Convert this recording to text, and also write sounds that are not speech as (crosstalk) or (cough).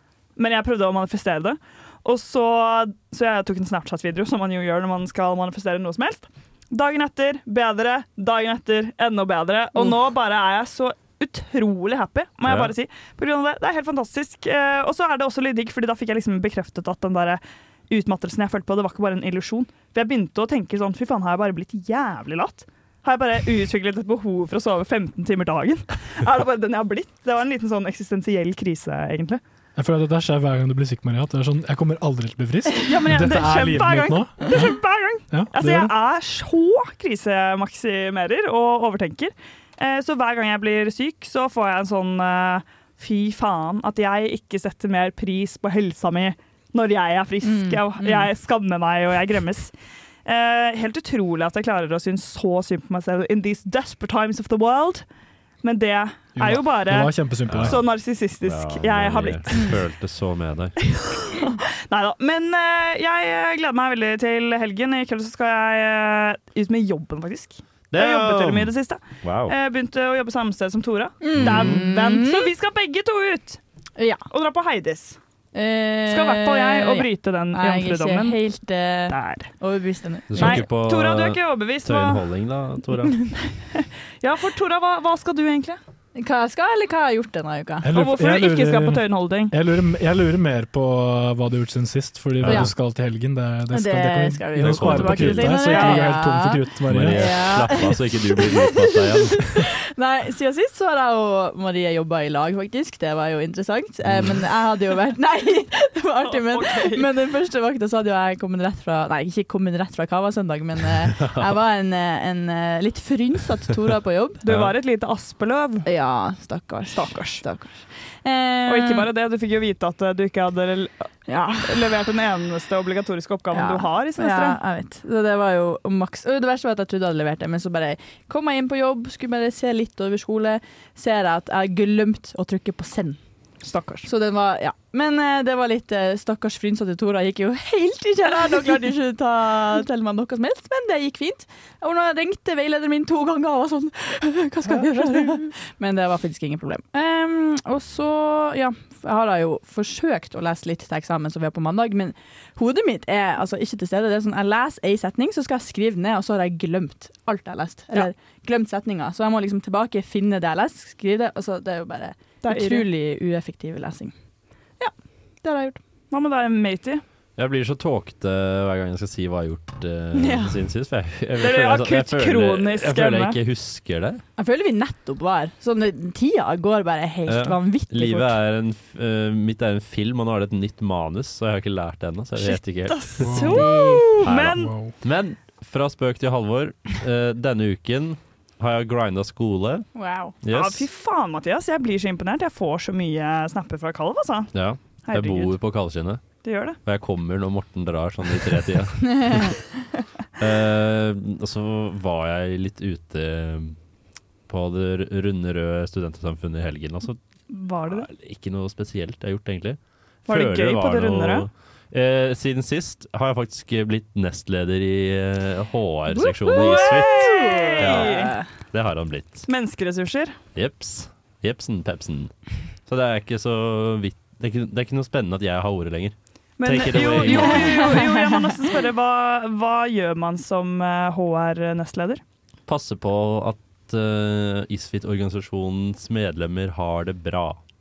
Men jeg prøvde å manifestere det. Og så, så jeg tok en Snapchat-video, som man jo gjør når man skal manifestere noe som helst. Dagen etter bedre, dagen etter enda bedre. Og nå bare er jeg så utrolig happy, må jeg Ja. bare si. På grunn av det. det er helt fantastisk. Eh, og så er det også litt digg, Fordi da fikk jeg liksom bekreftet at den der utmattelsen jeg følte på, det var ikke bare en illusjon. For jeg begynte å tenke sånn, fy faen, har jeg bare blitt jævlig latt? Har jeg bare utviklet et behov for å sove 15 timer dagen? (laughs) Er det bare den jeg har blitt? Det var en liten sånn eksistensiell krise, egentlig. Jeg føler at dette skjer hver gang du blir syk, Maria. at Det er sånn, jeg kommer aldri til å bli frisk. Ja, men jeg, Dette det er skjer hver livet mitt gang. nå. Det skjer hver gang. Ja, Altså, det jeg gjør det. er så krisemaksimerer og overtenker. Eh, Så hver gang jeg blir syk, så får jeg en sånn eh, fy faen at jeg ikke setter mer pris på helsa mi når jeg er frisk. Mm, Jeg, mm. jeg skammer meg, og jeg gremmes. Eh, helt utrolig at jeg klarer å synes så synd på meg selv in these desperate times of the world. Men det er sånn jo Det bare var kjempesynd på deg. så narsissistisk Ja, jeg har Marie, blitt. Følte så med (laughs) deg. Nei da. Men eh, jeg eh, gleder meg veldig til helgen. I kveld så skal jeg eh, ut med jobben, faktisk. Jeg har jobbet til og med i det Eh, siste. Wow. Jeg begynte å jobbe samme sted som Tora. Mm. Dæven. Så vi skal begge to ut ja. og dra på Heidis. Eh, Skal i hvert fall jeg og ja. bryte den Nei, jeg er ikke jomfrudommen. helt eh, Der. overbevist ennå. Du Nei, skal ikke på Tora, du er ikke overbevist. Hva? Tøyenholding da, (laughs) Tora? Ja, for Tora, hva, hva skal du egentlig? Hva jeg skal, eller hva jeg har gjort denne uka? (laughs) Jeg Og lurer- hvorfor jeg du ikke skal på lurer- Tøyenholding? Jeg lurer, jeg lurer mer på hva du har gjort siden sist, fordi hva Ja. du skal til helgen, det, det, skal, Det det, kan skal vi vi jo det sparer komme på tilbake kruttet, til her, så ikke du er helt tom senere. for krutt, Marie. Marie, Ja. (laughs) slapp av så ikke du blir utmatta igjen. Nei, siden sist så har jeg og Marie jobba i lag, faktisk. Det var jo interessant. Eh, Mm. men jeg hadde jo vært (laughs) Nei, det var artig, (laughs) men, men den første vakta så hadde jo jeg kommet rett fra Nei, ikke kommet rett fra Kava søndag, men (laughs) eh, jeg var en, eh, en eh, litt frynsete Tora på jobb. Du var et lite aspeløv. Ja, stakkars. Stakkars. Eh, Og ikke bare det, du fikk jo vite at eh, du ikke hadde le- levert den eneste obligatoriske oppgaven Ja. du har i semesteret. Eh, Ja, jeg vet. Så det var jo maks. Og det verste var at jeg trodde jeg hadde levert det, men så bare kom jeg inn på jobb, skulle bare se litt over skole, ser jeg at jeg glemte å trykke på send. Stakkars. Så den var, ja. Men eh, det var litt eh, stakkars frynsete Tora gikk jo helt i kjelleren og klarte ikke å ta til meg noe som helst, men det gikk fint. Og nå ringte veilederen min to ganger og var sånn (laughs) Hva skal jeg gjøre? Men det var faktisk ingen problem. Ehm, og så, ja, jeg har da jo forsøkt å lese litt til eksamen som vi har på mandag, men hodet mitt er altså ikke til stede. Det er sånn, Jeg leser ei setning, så skal jeg skrive ned, og så har jeg glemt alt jeg har lest. Eller glemt setninga. Så jeg må liksom tilbake, finne det jeg leser, skrive det. Altså, det er jo bare Det er utrolig ueffektiv lesing. Ja, det har jeg gjort. Hva med deg, matey? Jeg blir så tåkete hver gang jeg skal si hva jeg har gjort eh, Ja. siden sist. For jeg, jeg, Det blir føler- altså, jeg, akutt kronisk jeg føler hjemme. jeg ikke husker det. Jeg føler vi nettopp var sånn Tida går bare helt Ja. vanvittig Livet fort. er en, f- eh, mitt er en film, og nå er det et nytt manus, så jeg har ikke lært det ennå. Så jeg vet ikke helt. Woo! Nei da. Men Men fra spøk til Halvor. eh, denne uken har jeg grinda skole. Wow. Yes. Ja, fy faen, Mathias. Jeg blir så imponert. Jeg får så mye snapper fra Kalv, altså. Ja, jeg Herregud. bor på Kalskinnet, Du gjør det. og jeg kommer når Morten drar sånn i tre-tida. Eh, og så var jeg litt ute på det r- runde røde studentersamfunnet i helgen. Og så Var det det? ikke noe spesielt jeg har gjort, egentlig. Var det Føler gøy på det runde noe- røde? Eh, siden sist har jeg faktisk blitt nestleder i eh, HR-seksjonen i Isfit. Ja, det har han blitt. Menneskeressurser. Jeps. Jepsen pepsen. Så det er ikke så vidt det er ikke, det er ikke noe spennende at jeg har ordet lenger. Men Take it jo, away. jo, jo, jo, jeg må nesten spørre, hva, hva gjør man som eh, HR-nestleder? Passe på at eh, Isfit-organisasjonens medlemmer har det bra.